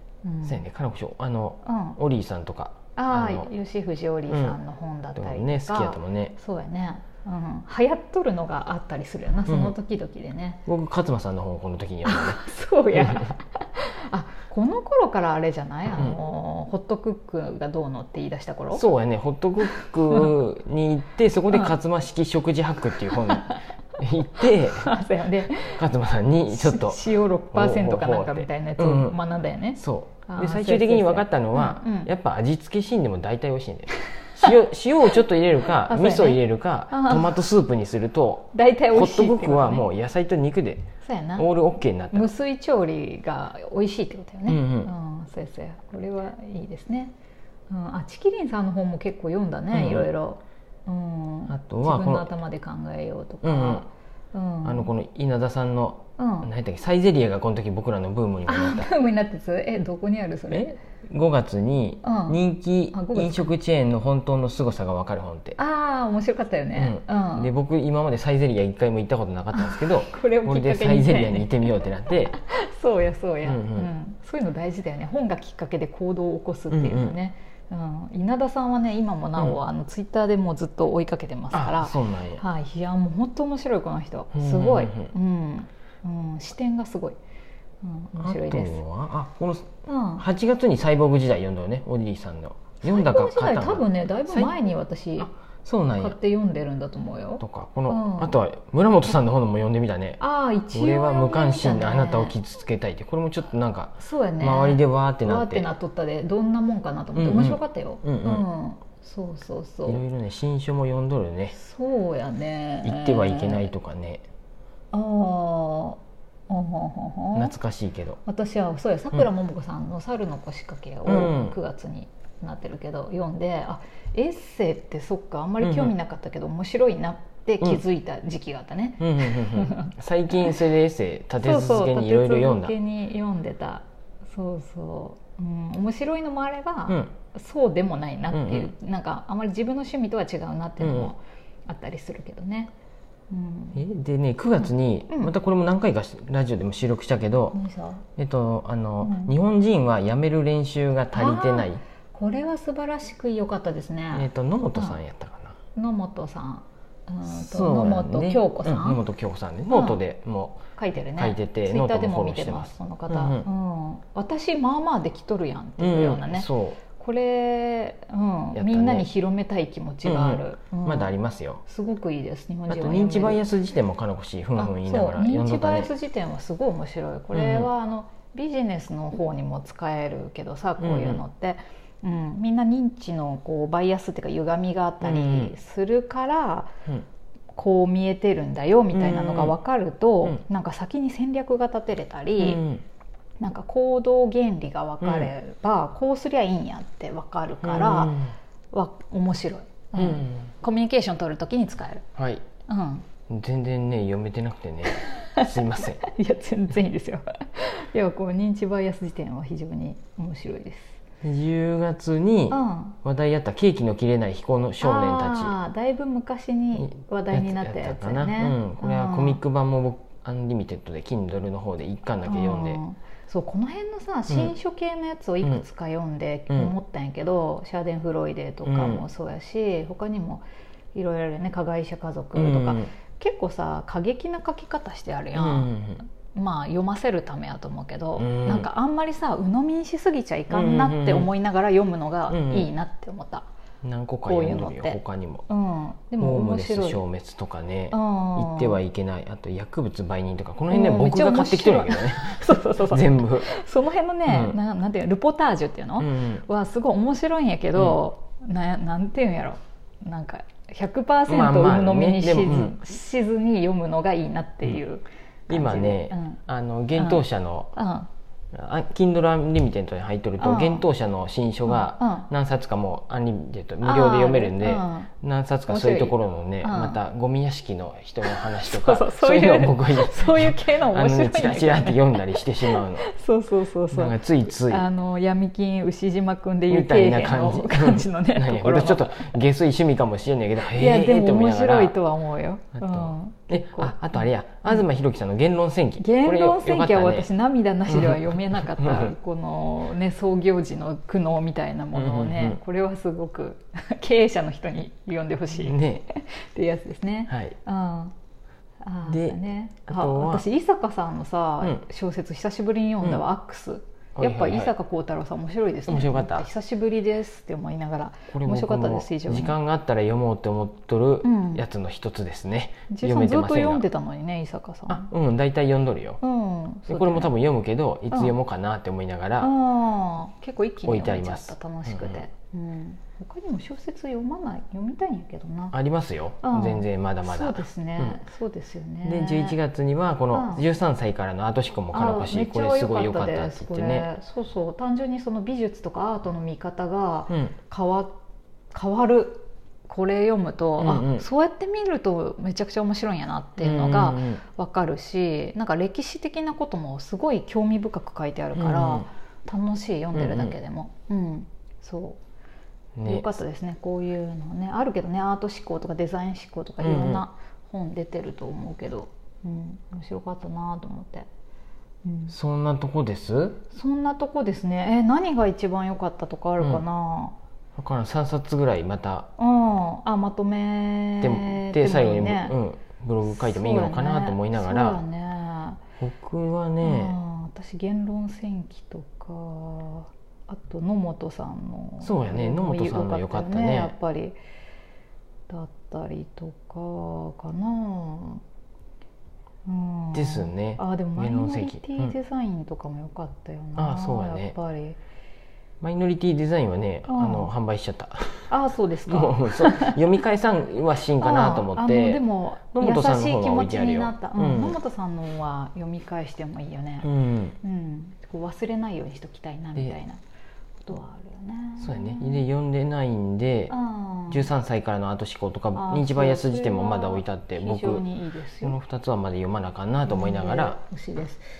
うんそうやね、かのこしょあのうん、あオリーさんとかああの吉藤織さんの本だっとたかりとか、もね好きやったもんねそうやね、うん、流行っとるのがあったりするよなその時々でね、僕勝間さんの本をこの時に 読んだ ねそうや あこの頃からあれじゃないあの、ホットクックがどうのって言い出した頃そうやねホットクックに行ってそこで勝間式食事博っていう本に行ってあそうやで勝間さんに ちょっと塩6%かなんかみたいなやつうんうをん学んだよね、そうあでー最終的に分かったのは、そうそうそううんうんやっぱ味付けシーンでも大体美味しいんだよ塩 塩をちょっと入れるかあそ味うや噌ね入れるかあートマトスープにすると大体美ホ味しッいトってクこッとクねはもう野菜と肉でそうやなオールオッケーになった無水調理が美味しいってことよねううんん、うんそうやそうやこれはいいですね、うん、あちきりんさんの本も結構読んだね、うんいろいろ、うん、あとはこ自分のの頭で考えようとうんか、うんあのこの稲田さんのうん何やったっけサイゼリアがこの時僕らのブームにもなあったブームになってつえどこにあるそれえ5月にうん人気あ5月飲食チェーンの本当の凄さが分かる本って、ああ面白かったよねううんんで僕今までサイゼリア一回も行ったことなかったんですけどこれをこきれっかけにでサイゼリアに行ってみようってなってそうやそうや、ううんんうんそういうの大事だよね本がきっかけで行動を起こすっていうのね、うん稲田さんはね今もなお、うんあのツイッターでもうずっと追いかけてますあかそうなんらやはいいやもう本当面白いこの人うんうんうんすごい、うんうん、視点がすごい、うん、面あと白いです、はあこのうん、 8月にサイボーグ時代読んだよねオリーさんの読んだか高校買った時代のか多分ねだいぶ前に私あそうなん買っやて読んでるんだと思うよとかこの、うんあとは村本さんの本も読んでみたねああ一「応、俺は無関心であなたを傷つけたい」ってこれもちょっとなんかそうやね周りでわーってわーなっっててなっとったでどんなもんかなと思っうてんうん面白かったよ、うんうんそうそうそいろいうろね新書も読んどるねそうやね行ってはいけないとかね、ああほんほんほんほん懐かしいけど私はそうやさくらももこさんの「猿の腰掛け」をうん9月になってるけど読んであエッセイってそっかあんまり興味なかったけど面白いなって気づいた時期があったね、うんうんうんうん 最近それでエッセイ立て続けにいろいろ読んだそうそう立て続けに読んでたそうそう、うん、面白いのもあれば、うんそうでもないなっていう、なんかあまり自分の趣味とは違うなっていうのもあったりするけどね、うんえでね9月に、うんまたこれも何回かしラジオでも収録したけど、何さえっとあの、うん日本人はやめる練習が足りてないこれは素晴らしく良かったですえっね、と野本さんやったかな、野本さんうーんとそう野やね本京子さん、うん野本京子さんねノートでも書いてるね書いててツイッターでノートもフォもロ見ーしててまますすその方、うんうん私まあまあできとるやんってう、いうようなね、うんそこれ、うんやったねみんなに広めたい気持ちがある、う、うんまだありますよすごくいいです日本あ人とは認知バイアスス辞典もかのこしふんふん言いながら読認んど知ったバイねアス辞典はすごい面白いこれはあの、ビジネスの方にも使えるけどさこういうのって、うんみんな認知のこうバイアスっていうか歪みがあったうんりするから、うんこう見えてるんだよみたいなのが分かると、うんなんか先に戦略が立てれたうり、んなんか行動原理が分かれば、こうすりゃいいんやって分かるから。は面白い、ううんんうんコミュニケーション取るときに使える、はいうん、全然ね読めてなくて ねすいませんいや全然いいですよ いやこう認知バイアス時点は非常に面白いです、 10月にうん、話題やったケーキの切れない非行の少年たあーだいぶ昔ちに話題になったややつつややったかねな、うん、これはコミック版も僕アンリミテッドで Kindle の方で一巻だけ読んで、うそうこの辺のさ新書系のやつをいくつか読んでうん思ったんやけど、シャーデン・フロイデとかもそうやし、他にもいろいろね加害者家族とか、うん結構さ過激な書き方してあるやうんんうんうんまあ読ませるためやと思うけど、うんなんかあんまりさ鵜呑みにしすぎちゃいかんなって思いながら読むのがいいなって思った、何個か読んこどういるうよのって他にもうんでもホーム面レス白い消滅とかね行行ってはいいけないあと薬物売人とかこの辺ねうんめっ僕ちゃが買ってきてるんだけどねそうそうそうそう 全部、その辺のね、うんななんていうのルポタージュっていうの、うんはすごい面白いんやけど、ななんていうんやろなんか100%まあまあね鵜呑みにしず,、でもうんしずに読むのがいいなっていう感じ今ね、うんあの幻冬舎の、うんあ Kindle Unlimited に入っとるとうん幻冬舎の新書がう何冊かもう Unlimited 無料で読めるんであ何冊かそういうところのね面白いうんまたゴミ屋敷の人の話とそかうそうそそうういいううのを僕にそういう系のあ面白いのんやけチどラねチラって読んだりしてしまうのそうそうそうそうなんかついついあの闇金牛島くんで言うみたい底な辺感のじ感じのねなんやところのちょっと下水趣味かもしれないけどいやへでえっても思いな面がら白いとは思うよ、あうとん、え結構ああとあれや東博樹さんの言論戦記言論選挙はこれよかった私ね涙なしでは読めなかっうたん このね創業時の苦悩みたいなものをうんうんうねんこれはすごく 経営者の人に読んでほしいっねていうやつですね。はいうんあーでそうね、ああとは私伊坂さんのさ、うん小説久しぶりに読んだわ「アックス」やっぱ伊坂幸太郎さん面白いですね面白かった久しぶりですって思いながらこれ面僕白かったもです非常に時間があったら読もうって思っとうるんやつの一つですね、じい読さんめずてっまとせん読んがでたのにね伊坂さあんうん大体読んどるよ、うんそうだよねこれも多分読むけどいつ読もうかなって思いながら、あー結構一気置にいてあり読めちゃまっすた楽しくて、うん他にも小説読まない読みたいんやけどなありますよ、うん全然まだまそだうですね、そうですよでね11月にはこのうん13歳からのアート思考もかのこあしーこれすごい良かっためっちゃて言って良かったね、ですこれそうそう単純にその美術とかアートの見方がうん、変わ変わるこれ読むと、うんうんあそうやって見るとめちゃくちゃ面白いんやなっていうのがうんうんわかるし、なんか歴史的なこともすごい興味深く書いてあるかうんら、楽しい読んでるだけでも、うんそううん良ねかったですねこういうのねあるけどねアート思考とかデザイン思考とかいろんな本出てると思うけど、うん面白かったなと思って、うん、そんなとこですそんなとこですねえ何が一番良かったとかあるかな、だからん3冊ぐらいまたうんあまとめでもで最後に、ねうん、ブログ書いてもいいのかなと思いながら、そうやね僕はそうやねね、うん私言論戦記とかあと野本さんのそうやね野本さんの良かったねやっぱりだったりとかかな、うん、ですねあでもマイ言論ノ戦リ記ティデザインとかも良かったようんな、あそうやねやっぱりマイノリティデザインはね、うんあの販売しちゃったあそうですかもうそう読み返さんはしんかなと思あっあのてでも野本さんの優し方い気が置持いちてあるによなった、ううんん、野本さんのは読み返してもいいよねう、ん、うんこう忘れないようにしときたいなでみたいなことはあるよねそうやねで読んでないんであー13歳からのアート思考とかあー認知バイアス辞典もまだ置いてあって非僕常こにいいですよの2つはまだ読まなあかんなと思いながら、うん欲しいです